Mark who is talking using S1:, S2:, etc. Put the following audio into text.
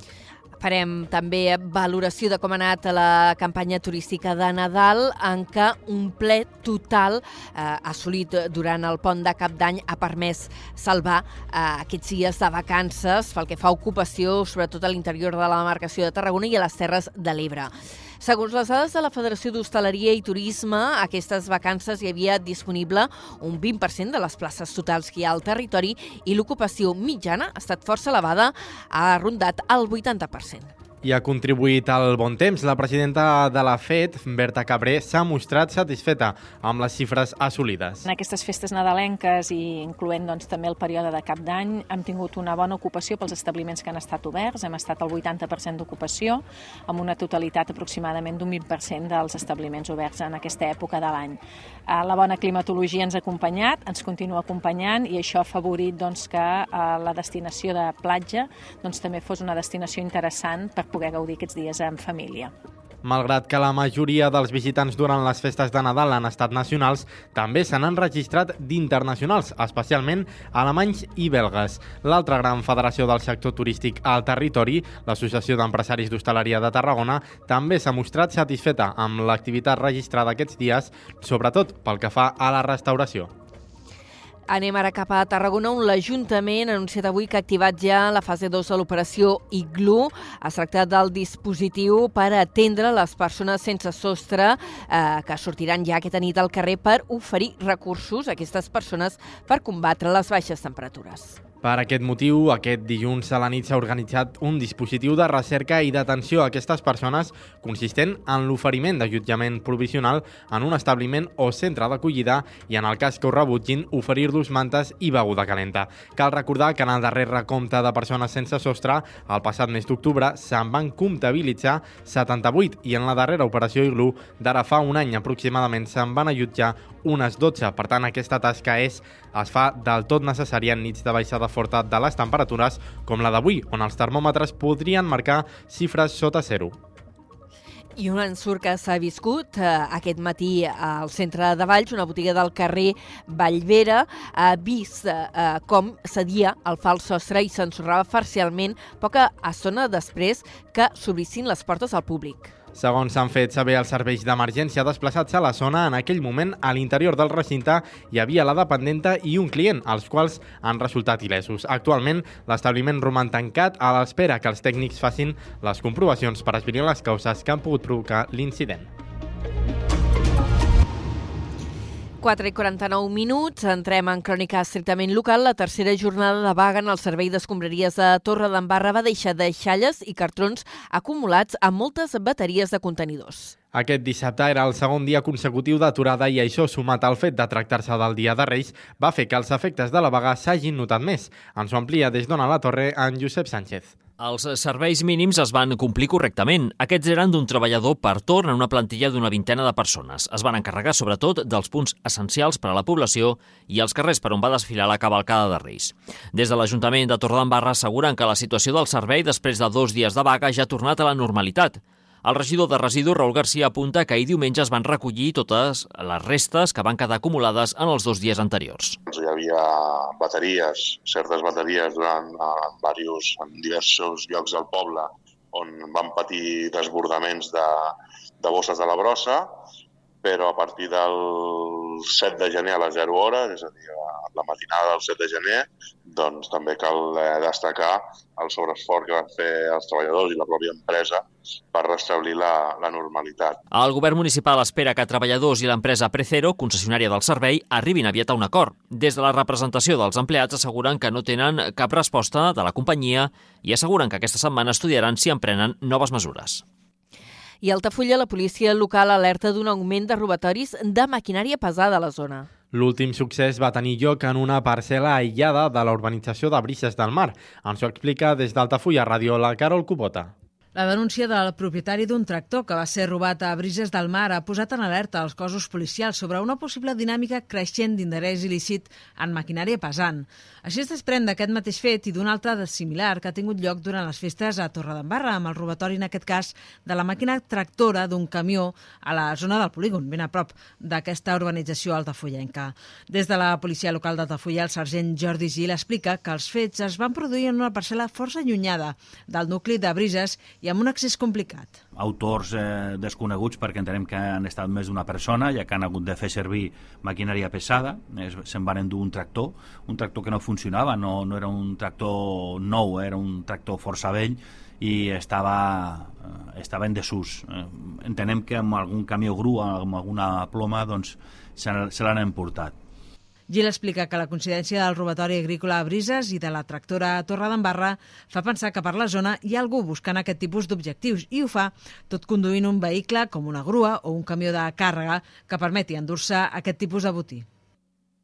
S1: Farem també valoració de com ha anat la campanya turística de Nadal, en què un ple total eh, assolit durant el pont de Cap d'Any ha permès salvar eh, aquests dies de vacances pel que fa a ocupació, sobretot a l'interior de la demarcació de Tarragona i a les Terres de l'Ebre. Segons les dades de la Federació d'Hostaleria i Turisme, aquestes vacances hi havia disponible un 20% de les places totals que hi ha al territori i l'ocupació mitjana ha estat força elevada, ha rondat el 80%.
S2: I ha contribuït al bon temps. La presidenta de la FED, Berta Cabré, s'ha mostrat satisfeta amb les xifres assolides.
S3: En aquestes festes nadalenques i incloent doncs, també el període de cap d'any hem tingut una bona ocupació pels establiments que han estat oberts. Hem estat al 80% d'ocupació, amb una totalitat aproximadament d'un 20% dels establiments oberts en aquesta època de l'any. Eh, La bona climatologia ens ha acompanyat, ens continua acompanyant i això ha afavorit doncs, que eh, la destinació de platja doncs, també fos una destinació interessant per poder gaudir aquests dies en família.
S2: Malgrat que la majoria dels visitants durant les festes de Nadal han estat nacionals, també se n'han registrat d'internacionals, especialment alemanys i belgues. L'altra gran federació del sector turístic al territori, l'Associació d'Empresaris d'Hostaleria de Tarragona, també s'ha mostrat satisfeta amb l'activitat registrada aquests dies, sobretot pel que fa a la restauració.
S1: Anem ara cap a Tarragona, on l'Ajuntament ha anunciat avui que ha activat ja la fase 2 de l'operació IGLU. Es tracta del dispositiu per atendre les persones sense sostre eh, que sortiran ja aquesta nit al carrer per oferir recursos a aquestes persones per combatre les baixes temperatures.
S2: Per aquest motiu, aquest dilluns a la nit s'ha organitzat un dispositiu de recerca i d'atenció a aquestes persones consistent en l'oferiment d'allotjament provisional en un establiment o centre d'acollida i, en el cas que ho rebutgin, oferir-los mantes i beguda calenta. Cal recordar que en el darrer recompte de persones sense sostre, el passat mes d'octubre, se'n van comptabilitzar 78 i en la darrera operació IGLU d'ara fa un any aproximadament se'n van allotjar unes 12. Per tant, aquesta tasca és, es fa del tot necessària en nits de baixada forta de les temperatures, com la d'avui, on els termòmetres podrien marcar xifres sota zero.
S1: I un ensurt que s'ha viscut eh, aquest matí al centre de Valls, una botiga del carrer Vallvera, ha vist eh, com cedia el fals sostre i s'ensorrava parcialment poca estona després que s'obrissin les portes al públic.
S2: Segons s'han fet saber els serveis d'emergència desplaçats a la zona, en aquell moment a l'interior del recinte hi havia la dependenta i un client, els quals han resultat il·lesos. Actualment, l'establiment roman tancat a l'espera que els tècnics facin les comprovacions per esbrinar les causes que han pogut provocar l'incident.
S1: 4 i 49 minuts, entrem en crònica estrictament local. La tercera jornada de vaga en el servei d'escombraries de Torre d'Embarra va deixar deixalles i cartrons acumulats a moltes bateries de contenidors.
S2: Aquest dissabte era el segon dia consecutiu d'aturada i això, sumat al fet de tractar-se del Dia de Reis, va fer que els efectes de la vaga s'hagin notat més. Ens ho amplia des d'Ona la Torre en Josep Sánchez.
S4: Els serveis mínims es van complir correctament. Aquests eren d'un treballador per torn en una plantilla d'una vintena de persones. Es van encarregar sobretot dels punts essencials per a la població i els carrers per on va desfilar la cavalcada de Reis. Des de l'Ajuntament de Torredembarra asseguren que la situació del servei després de dos dies de vaga ja ha tornat a la normalitat. El regidor de residus, Raül Garcia, apunta que ahir diumenge es van recollir totes les restes que van quedar acumulades en els dos dies anteriors.
S5: Hi havia bateries, certes bateries durant en, varios, en diversos llocs del poble on van patir desbordaments de, de bosses de la brossa, però a partir del 7 de gener a les 0 hores, és a dir, a la matinada del 7 de gener, doncs també cal eh, destacar el sobreesforç que van fer els treballadors i la pròpia empresa per restablir la, la normalitat.
S4: El govern municipal espera que treballadors i l'empresa Precero, concessionària del servei, arribin aviat a un acord. Des de la representació dels empleats asseguren que no tenen cap resposta de la companyia i asseguren que aquesta setmana estudiaran si emprenen noves mesures.
S1: I a Altafulla, la policia local alerta d'un augment de robatoris de maquinària pesada a la zona.
S2: L'últim succés va tenir lloc en una parcel·la aïllada de la urbanització de Brises del Mar. Ens ho explica des d'Altafulla Ràdio la Carol Cupota.
S6: La denúncia del propietari d'un tractor que va ser robat a Brises del Mar ha posat en alerta els cossos policials sobre una possible dinàmica creixent d'interès il·lícit en maquinària pesant. Així es desprèn d'aquest mateix fet i d'un altre de similar que ha tingut lloc durant les festes a Torredembarra, amb el robatori, en aquest cas, de la màquina tractora d'un camió a la zona del polígon, ben a prop d'aquesta urbanització altafollenca. Des de la policia local d'Altafulla, el sergent Jordi Gil explica que els fets es van produir en una parcel·la força allunyada del nucli de Brises i amb un accés complicat.
S7: Autors eh, desconeguts perquè entenem que han estat més d'una persona, ja que han hagut de fer servir maquinària pesada, se'n van endur un tractor, un tractor que no funcionava, no, no era un tractor nou, era un tractor força vell i estava, eh, estava en desús. Eh, entenem que amb algun camió grua, amb alguna ploma, doncs se l'han emportat.
S6: Gil explica que la coincidència del robatori agrícola a Brises i de la tractora a Torre d'Embarra fa pensar que per la zona hi ha algú buscant aquest tipus d'objectius i ho fa tot conduint un vehicle com una grua o un camió de càrrega que permeti endur-se aquest tipus de botí.